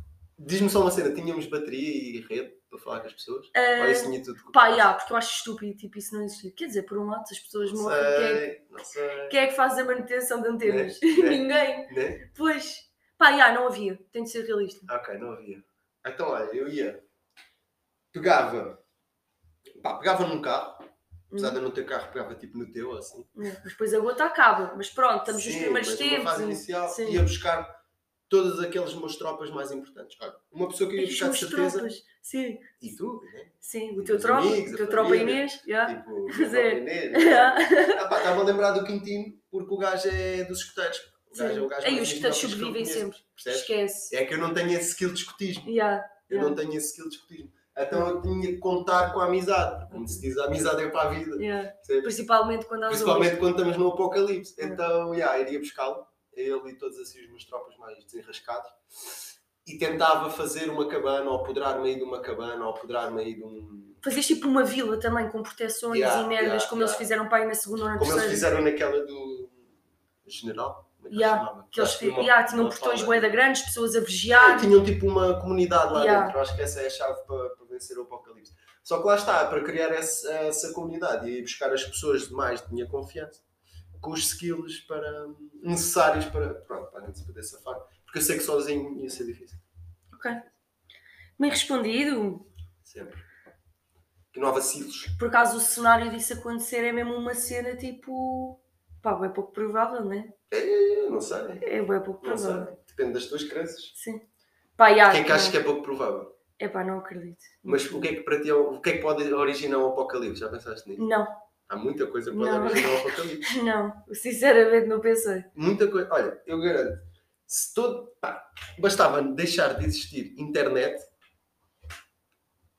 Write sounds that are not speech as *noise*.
Diz-me só uma cena: tínhamos bateria e rede para falar com as pessoas? Ou isso tinha tudo? Ah, Pá, yeah, porque eu acho estúpido, tipo, isso não existir. Quer dizer, por um lado, se as pessoas Não morrem, quem é, sei, não sei. quem é que faz a manutenção de antenas? Né? Né? *laughs* Ninguém. Né? Pois, pá, yeah, não havia, tem de ser realista. Ah, Ok, não havia. Então, olha, eu ia. Pegava. Pá, pegava num carro. Apesar de eu não ter carro, pegava tipo no teu, ou assim. Né? Mas depois a gota acaba, mas pronto, estamos nos Sim, primeiros mas numa tempos. fase e- inicial sim. ia buscar todos aqueles meus tropas mais importantes. Olha, uma pessoa que eu ia Ei, buscar um de os certeza. É, tropas. Sim, E tu, né? sim, o E teu os tropa, amigos, o a teu tropa família. Inês. *laughs* Yeah. Tipo, Pois é. *laughs* ah, pá, estava a lembrar do Quintino porque o gajo é dos escuteiros. O gajo é o gajo Aí mais os que miserável que eu sobrevivem conheço, sempre, percebes? esquece. É que eu não tenho esse skill de escutismo. Yeah. Eu Yeah. não tenho esse skill de escutismo. Então eu tinha que contar com a amizade. Como se diz, a amizade é para a vida. Yeah. percebes? Principalmente quando há zombies. Principalmente quando estamos no apocalipse. É. Então, yeah, iria buscá-lo, ele e todos assim os meus tropas mais desenrascados, e tentava fazer uma cabana, ou apoderar-me aí de uma cabana, ou apoderar-me aí de um. Fazias tipo uma vila também, com proteções Yeah, e merdas, yeah, como eles yeah. fizeram para aí na segunda ou na Como eles terceira. fizeram naquela do general. como é que Yeah, se chamava? Que eles Acho que fi- uma- yeah, tinham uma portões fala. boeda grandes, pessoas a Ah, vigiar. tinham tipo uma comunidade lá Yeah. dentro. Acho que essa é a chave para, para vencer o apocalipse. Só que lá está, para criar essa, essa comunidade e buscar as pessoas de mais de minha confiança com os skills para, necessários para, pronto, para a gente se poder safar. Porque eu sei que sozinho ia ser difícil. Ok. Bem respondido. Sempre. Que não há vacilos. Por acaso o cenário disso acontecer é mesmo uma cena tipo. pá, é pouco provável, né? É, não sei. É bem pouco Não provável. sei. Depende das tuas crenças. Sim. Pá, e há, O que é que não. achas que é pouco provável? Epá, não acredito. Mas o que é que para ti é o o que é que pode originar um apocalipse? Já pensaste nisso? Não, *laughs* Há muita coisa que pode Não. originar um apocalipse. não. Sinceramente, não pensei. muita coisa. Olha, eu garanto, se todo. pá, bastava deixar de existir internet,